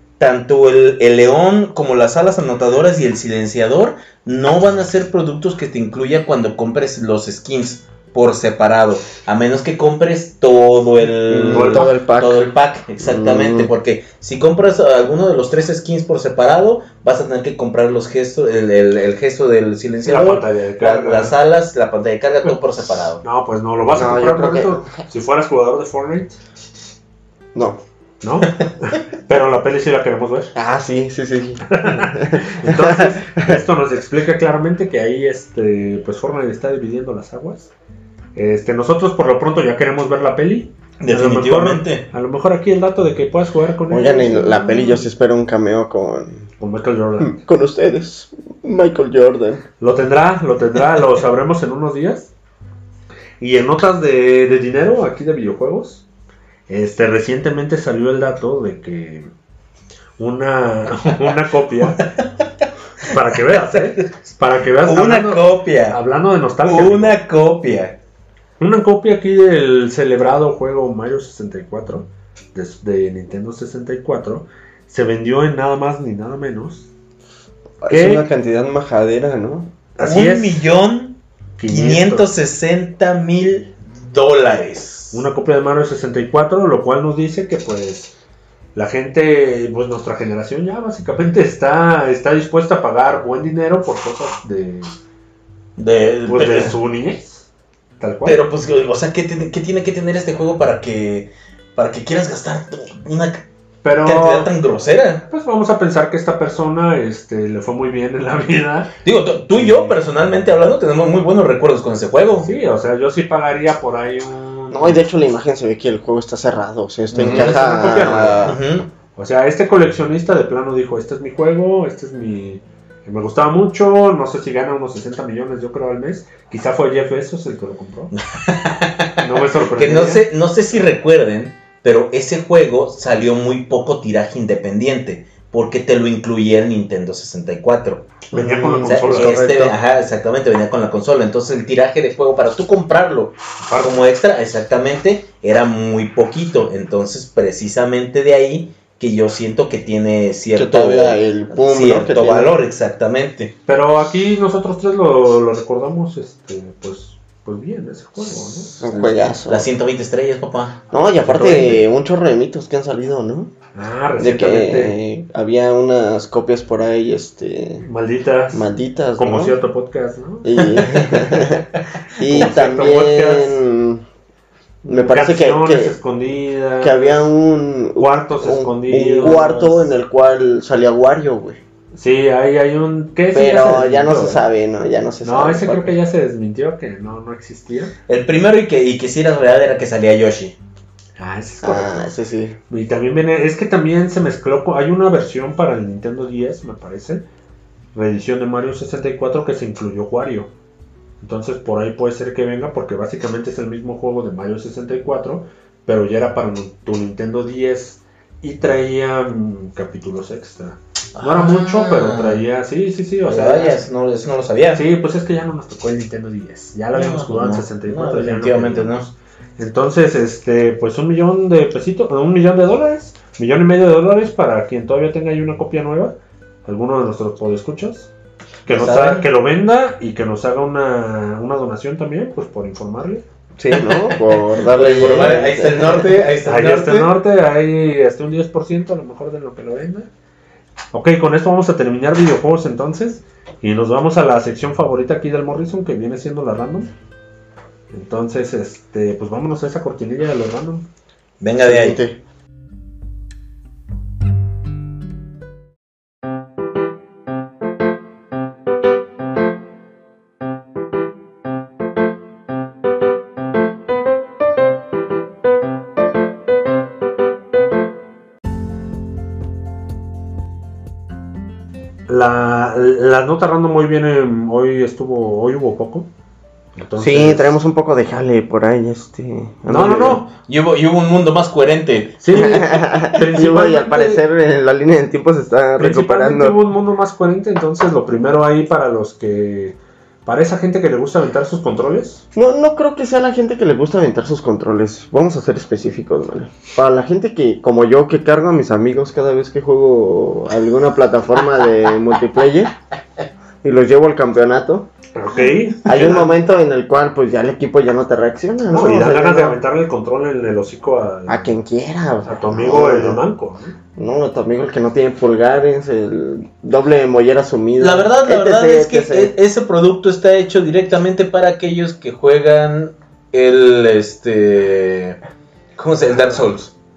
tanto el, el león como las alas anotadoras y el silenciador no van a ser productos que te incluya cuando compres los skins por separado. A menos que compres todo el, Mm, todo el pack. todo el pack, exactamente. Mm. Porque si compras alguno de los tres skins por separado, vas a tener que comprar los gestos, el, el- el gesto del La silenciador, pantalla de la- carga. las alas, la pantalla de carga, todo por separado. No, pues no, lo vas a comprar eso. Si fueras jugador de Fortnite, No. ¿no? Pero la peli sí la queremos ver. Ah, sí, sí, sí. Entonces, esto nos explica claramente que ahí este, pues Fortnite está dividiendo las aguas. Este, nosotros por lo pronto ya queremos ver la peli. Definitivamente. A lo mejor, a lo mejor aquí el dato de que puedas jugar con Oigan, la peli yo sí espero un cameo con, Con Michael Jordan. con ustedes. Michael Jordan. Lo tendrá, lo tendrá, lo sabremos en unos días. Y en notas de, de dinero, aquí de videojuegos, este recientemente salió el dato de que una, una copia, para que veas, ¿eh? Para que veas, Una hablando, copia. hablando de nostalgia, Una copia. Una copia aquí del celebrado juego Mario 64, de, de Nintendo 64, se vendió en nada más ni nada menos. ¿Qué? Es una cantidad majadera, ¿no? Así un es. millón 560 mil dólares. una copia de Mario 64, lo cual nos dice que pues la gente, pues nuestra generación ya básicamente está, está dispuesta a pagar buen dinero por cosas de, De- pues, de pero, su niñez, tal cual. pero, pues, o sea, ¿qué, tiene- qué tiene que tener este juego para que para que quieras gastar una Pero, cantidad tan grosera? pues vamos a pensar que esta persona este, le fue muy bien en la vida. Digo, tú, y yo personalmente hablando tenemos muy buenos recuerdos con ese juego. Sí, o sea, yo sí pagaría por ahí un... No, y de hecho la imagen se ve que el juego está cerrado. O sea, Ujú. O sea, este coleccionista de plano dijo, este es mi juego, este es mi... que me gustaba mucho, no sé si gana unos 60 millones yo creo al mes, quizá fue Jeff Bezos el que lo compró. No me sorprendió. Que no sé, no sé si recuerden, pero ese juego salió muy poco tiraje independiente, porque te lo incluía el Nintendo 64. Venía con la O sea, consola. este, ajá, exactamente, venía con la consola. Entonces el tiraje de juego para tú comprarlo como extra, exactamente, era muy poquito. Entonces, precisamente de ahí que yo siento que tiene cierto, todavía el boom, ¿no? cierto que tiene. valor, exactamente. Pero aquí nosotros tres lo, lo recordamos, este, pues, pues bien ese juego, ¿no? Un juegazo. Las 120 estrellas, papá. No, y aparte, un chorro de mitos que han salido, ¿no? Ah, De recientemente. que había unas copias por ahí, este, Malditas. malditas, Como ¿no? cierto podcast, ¿no? Y, también me parece que, que, escondidas. que había un, Cuartos un, escondidos. un cuarto en el cual salía Wario, güey. Sí, ahí hay un. ¿qué? Sí, Pero se ya no se sabe, ¿no? Ya no se No, sabe. ese cuál. creo que ya se desmintió, que no, no existía. El primero y que, y que sí era real era que salía Yoshi. Ah, ese es correcto. Ah, ese sí. Y también viene, es que también se mezcló, hay una versión para el Nintendo 10, me parece, reedición de Mario 64 que se incluyó Wario. Entonces por ahí puede ser que venga porque básicamente es el mismo juego de Mario 64, pero ya era para tu Nintendo 10 y traía capítulos extra. No era Ah. mucho, pero traía, sí, sí, sí, o sea, Vaya, eso no, eso no lo sabía. sí, pues es que ya no nos tocó el Nintendo 10, ya lo habíamos No, jugado en no, 64. no, ya definitivamente no. Entonces, este, pues un millón de pesitos, un millón de dólares, millón y medio de dólares para quien todavía tenga ahí una copia nueva, alguno de nuestros podescuchas, que nos haga- que lo venda y que nos haga una, una donación también, pues por informarle. Sí, ¿no? Por darle Informar, ahí está el norte, ahí está el Ahí norte. está el norte, ahí hasta un 10% a lo mejor de lo que lo venda. Ok, con esto vamos a terminar videojuegos entonces. Y nos vamos a la sección favorita aquí del Morrison, que viene siendo la random. Entonces, este, pues vámonos a esa cortinilla de los random. Venga de ahí. Siguiente. La, la nota random hoy viene, hoy estuvo, hoy hubo poco. Entonces- Sí, traemos un poco de jale por ahí, este. No, no, no. Y hubo, y hubo un mundo más coherente. Sí, Y al principalmente- parecer eh, la línea del tiempo se está Principalmente recuperando. hubo un mundo más coherente, entonces lo primero ahí para los que, para esa gente que le gusta aventar sus controles, No, no creo que sea la gente que le gusta aventar sus controles. Vamos a ser específicos, ¿vale? Para la gente que, como yo, que cargo a mis amigos cada vez que juego alguna plataforma de multiplayer y los llevo al campeonato, hay un momento en el cual pues ya el equipo ya no te reacciona, ¿no? no, y sea, ganas de aventarle el control en el hocico a, a quien quiera. o sea, a tu amigo no, el manco. ¿no? No, a tu amigo el que no tiene pulgares, el doble mollera sumida. La verdad, la etc, verdad es que etc. e- ese producto está hecho directamente para aquellos que juegan el este ¿cómo se llama? El Dark Souls.